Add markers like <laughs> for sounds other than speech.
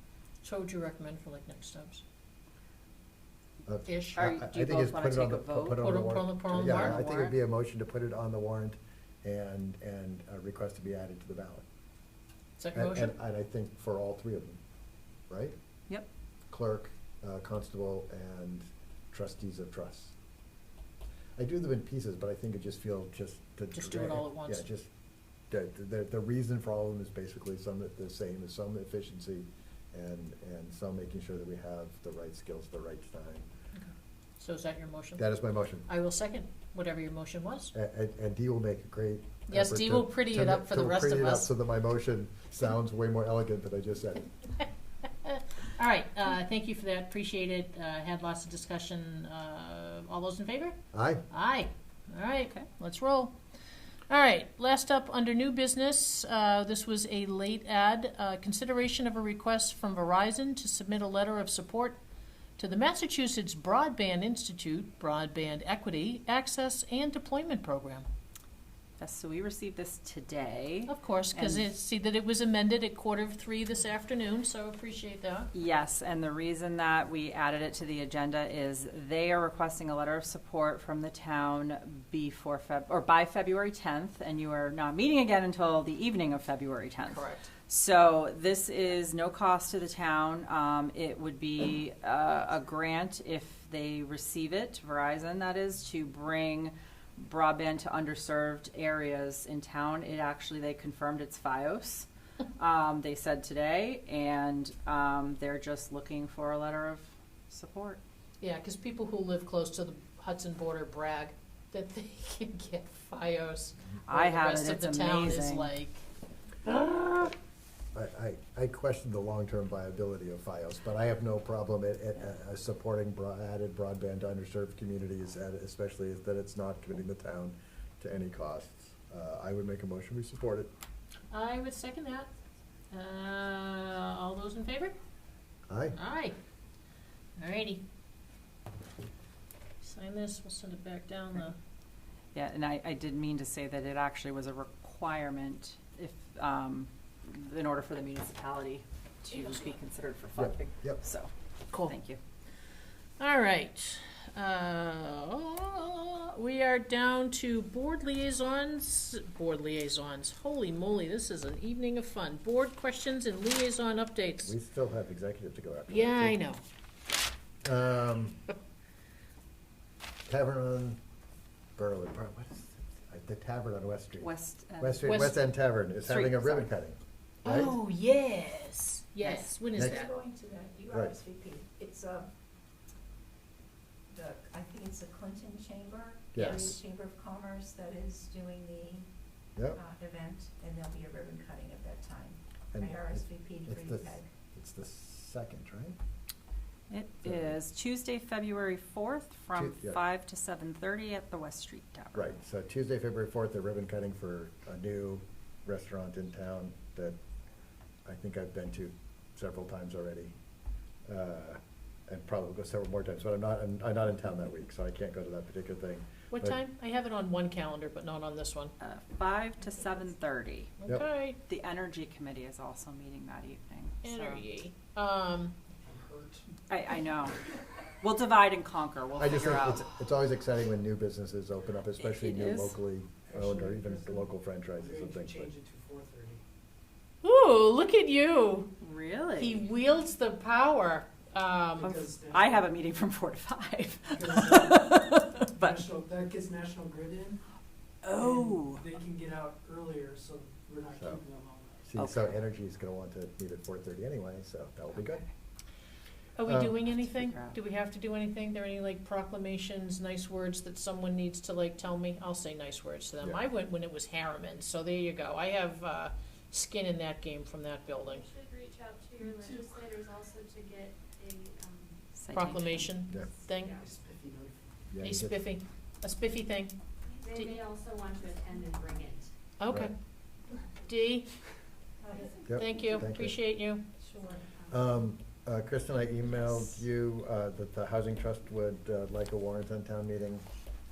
So would you recommend for like next steps? Uh, Ish? I- Are you- I- do you I think it's both put wanna it on take a the- put vote? it on Put the it- warrant. put it- put it on the Yeah, I warrant? think it'd be a motion to put it on the warrant and, and a request to be added to the ballot. Second And, and motion? and I think for all three of them, right? Yep. Clerk, uh, constable, and trustees of trusts. I do them in pieces, but I think it just feels just to. Just do it all at once. Yeah, just, the, the, the reason for all of them is basically some of the same, is some efficiency and, and some making sure that we have the right skills, the right time. Okay. So is that your motion? That is my motion. I will second whatever your motion was. A- And, and Dee will make a great. Yes, effort Dee to- will pretty to it ma- up for the to rest pretty of it up us. So that my motion sounds way more elegant than I just <laughs> said it. <laughs> All right, uh, thank you for that, appreciate it, uh, had lots of discussion, uh, all those in favor? Aye, Aye. All right, Okay. let's roll. All right, last up, under new business, uh, this was a late ad. Uh, Consideration of a request from Verizon to submit a letter of support to the Massachusetts Broadband Institute Broadband Equity Access and Deployment Program. Yes, so we received this today. Of course, because And- it, see that it was amended at quarter of three this afternoon, so appreciate that. Yes, and the reason that we added it to the agenda is they are requesting a letter of support from the town before Feb, or by February tenth, and you are not meeting again until the evening of February tenth. Correct. So this is no cost to the town. Um, it would be a, a grant if they receive it, Verizon that is, to bring broadband to underserved areas in town. It actually, they confirmed it's <laughs> FiOS. Um, they said today, and, um, they're just looking for a letter of support. Yeah, because people who live close to the Hudson border brag that they <laughs> can get FiOS. where I the have rest it, of it's the town is amazing. <gasps> like, I, I, I question the long-term viability of FiOS, but I have no problem at, at, uh, supporting broad, added broadband to underserved communities, and especially is that it's not committing the town to any costs. Uh, I would make a motion, we support it. I would second that. Uh, all those in favor? Aye, Aye. Alrighty. Sign this, we'll send it back down the, Yeah, and I, I did mean to say that it actually was a requirement if, um, in order for the municipality to be considered for funding. yep. So, Cool. thank you. alright. Uh, we are down to board liaisons, board liaisons, holy moly, this is an evening of fun. Board questions and liaison we updates. still have executive to go after. Yeah, I know. know. Um, Tavern on Berlin, Bar- what is, it? the Tavern on West Street. West. uh, West Street, West- West End Tavern is having a Street, ribbon cutting, right? Oh, yes, yes, Yes. when is Next. Who's that? going to that, you Right. RSVP, it's, um, the, I think it's the Clinton Chamber, the Yes. Chamber of Commerce that is doing the, uh, Yep, event, and there'll be a ribbon cutting at that time. And I RSVP to it's the- Green Peg. it's the second, right? It is Tuesday, February fourth, from Tu- yeah. five to seven thirty at the West Street Tavern. Right, so Tuesday, February fourth, they're ribbon cutting for a new restaurant in town that I think I've been to several times already. uh, And probably go several more times, but I'm not, I'm I'm not in town that week, so I can't go to that particular thing. What But- time? I have it on one calendar, but not on this one. Uh, five to seven thirty. Yep. Okay. The Energy Committee is also meeting that evening. so- Energy. Um, I, I know. We'll divide and conquer. We'll I just figure think out. it's, it's always exciting when new businesses open up, especially It new is. locally owned or even Actually, local We're franchises going and to things. but- change it to four thirty. ooh, look at you. Really? He wields the power. Um, Oh. Because the- I have a meeting from four to five. <laughs> because, uh, But- National, that gets National Grid in. and Oh. They can get out earlier, so we're not So. keeping them all night. See, so Okay. Energy is gonna want to meet at four thirty anyway, so that will be good. are we Uh, doing anything? figure out. Do we have to do anything? There any like proclamations, nice words that someone needs to like tell me? I'll say nice words to them. Yeah. I went when it was Harriman, so there you go. I have uh, skin in that game from that building. You should reach out to your legislators also to get a, um, Citation. Proclamation Yeah. thing, yeah. It's 50 notified. Yeah, a you get- spiffy, a spiffy thing. They Did- may also want to attend and bring it. Okay. Dee, Yep, thank you. thank you. Appreciate you. Sure. Um, uh, Kristen, I emailed you, uh, that the Housing Trust would, uh, like a warrant on town meeting,